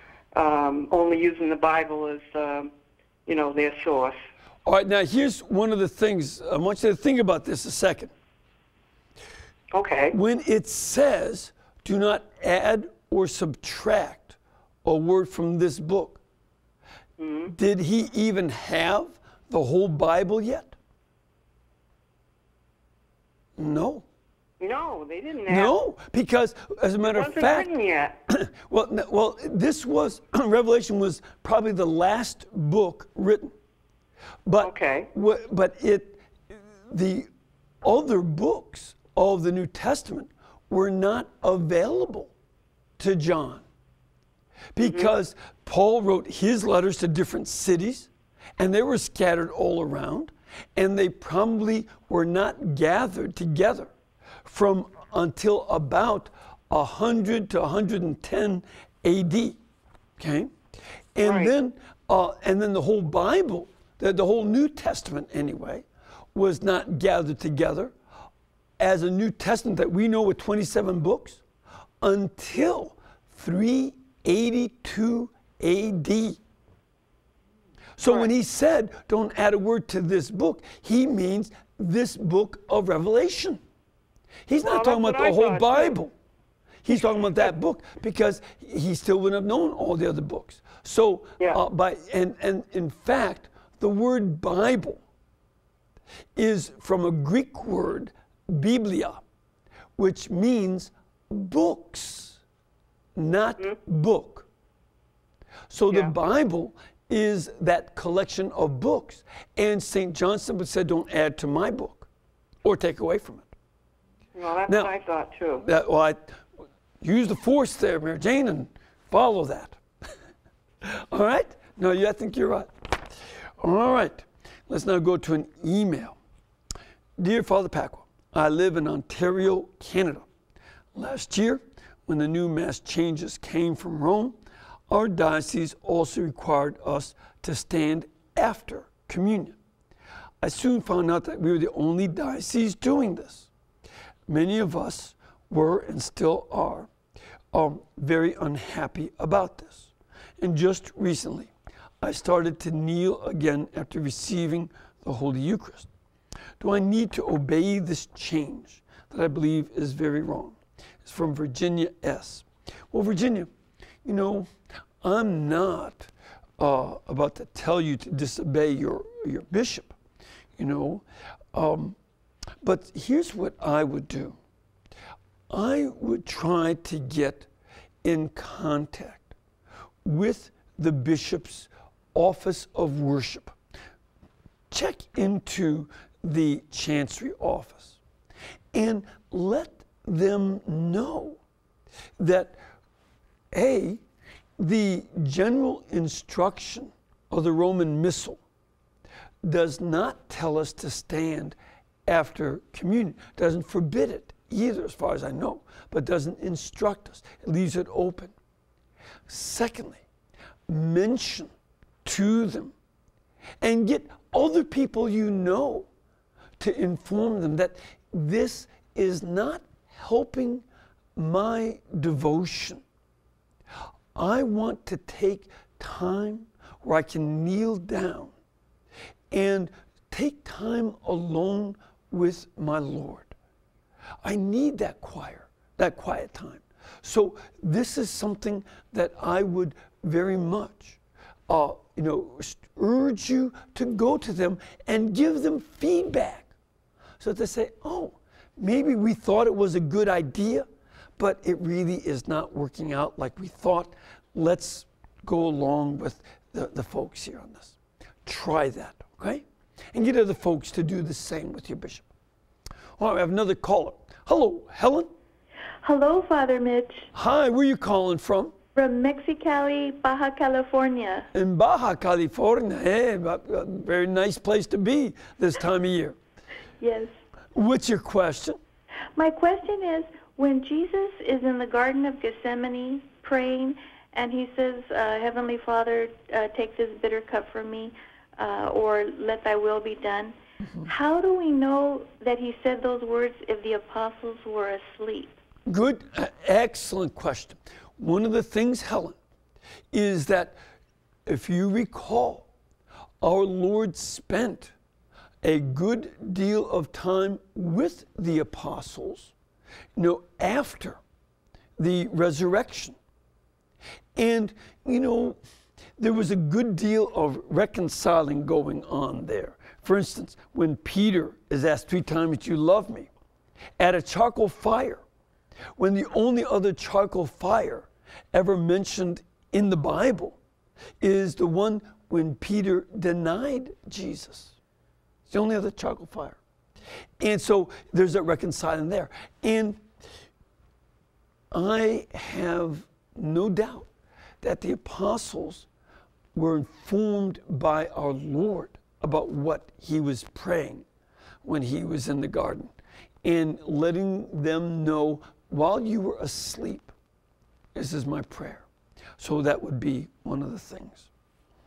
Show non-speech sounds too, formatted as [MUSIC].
um, only using the Bible as um, you know their source. All right, now here's one of the things. I want you to think about this a second. Okay. When it says, do not add or subtract a word from this book, mm-hmm. did he even have the whole Bible yet? No. No, they didn't have. No, because as a matter of fact, written yet. [CLEARS THROAT] well, well, this was [CLEARS THROAT] Revelation was probably the last book written, but Okay. wha- but it the other books of the New Testament were not available to John because Paul wrote his letters to different cities, and they were scattered all around, and they probably were not gathered together from until about 100 to 110 AD. Okay, and Right. then uh, and then the whole Bible, the, the whole New Testament anyway, was not gathered together as a New Testament that we know with 27 books until 382 AD. So when he said, don't add a word to this book, he means this book of Revelation. He's not Well, talking about the I whole thought. Bible. He's talking about that book because he still wouldn't have known all the other books. So, Yeah. uh, by and and in fact, the word Bible is from a Greek word, biblia, which means books, not hmm? book. So the Bible is that collection of books. And St. John simply said, don't add to my book or take away from it. Well, that's Now- what I thought too. That, well, I use the force there, Mary Jane, and follow that. [LAUGHS] All right? No, you, I think you're right. All right. Let's now go to an email. Dear Father Pacwa, I live in Ontario, Canada. Last year, when the new mass changes came from Rome, our diocese also required us to stand after communion. I soon found out that we were the only diocese doing this. Many of us were and still are um, very unhappy about this. And just recently, I started to kneel again after receiving the Holy Eucharist. Do I need to obey this change that I believe is very wrong? It's from Virginia S. Well, Virginia, you know, I'm not uh, about to tell you to disobey your, your bishop, you know. Um, but here's what I would do I would try to get in contact with the bishop's office of worship. Check into the chancery office and let them know that A, the general instruction of the Roman Missal does not tell us to stand after communion, doesn't forbid it either, as far as I know, but doesn't instruct us. It leaves it open. Secondly, mention to them and get other people you know to inform them that this is not helping my devotion. I want to take time where I can kneel down and take time alone with my Lord. I need that choir, that quiet time. So this is something that I would very much, uh, you know, urge you to go to them and give them feedback, so to say, "Oh, maybe we thought it was a good idea, but it really is not working out like we thought. Let's go along with the, the folks here on this. Try that, okay? And get other folks to do the same with your bishop. All right, we have another caller. Hello, Helen. Hello, Father Mitch. Hi, where are you calling from? From Mexicali, Baja California. In Baja California. Eh, hey, a uh, very nice place to be this time of year. Yes. What's your question? My question is when Jesus is in the Garden of Gethsemane praying, and he says, uh, Heavenly Father, uh, take this bitter cup from me, uh, or let thy will be done. Mm-hmm. How do we know that he said those words if the apostles were asleep? Good, uh, excellent question. One of the things, Helen, is that if you recall, our Lord spent a good deal of time with the apostles, you know, after the resurrection. And, you know, there was a good deal of reconciling going on there. For instance, when Peter is asked three times, You love me, at a charcoal fire, when the only other charcoal fire ever mentioned in the Bible is the one when Peter denied Jesus. It's the only other charcoal fire. And so there's that reconciling there. And I have no doubt that the apostles were informed by our Lord about what he was praying when he was in the garden and letting them know while you were asleep, this is my prayer. So that would be one of the things.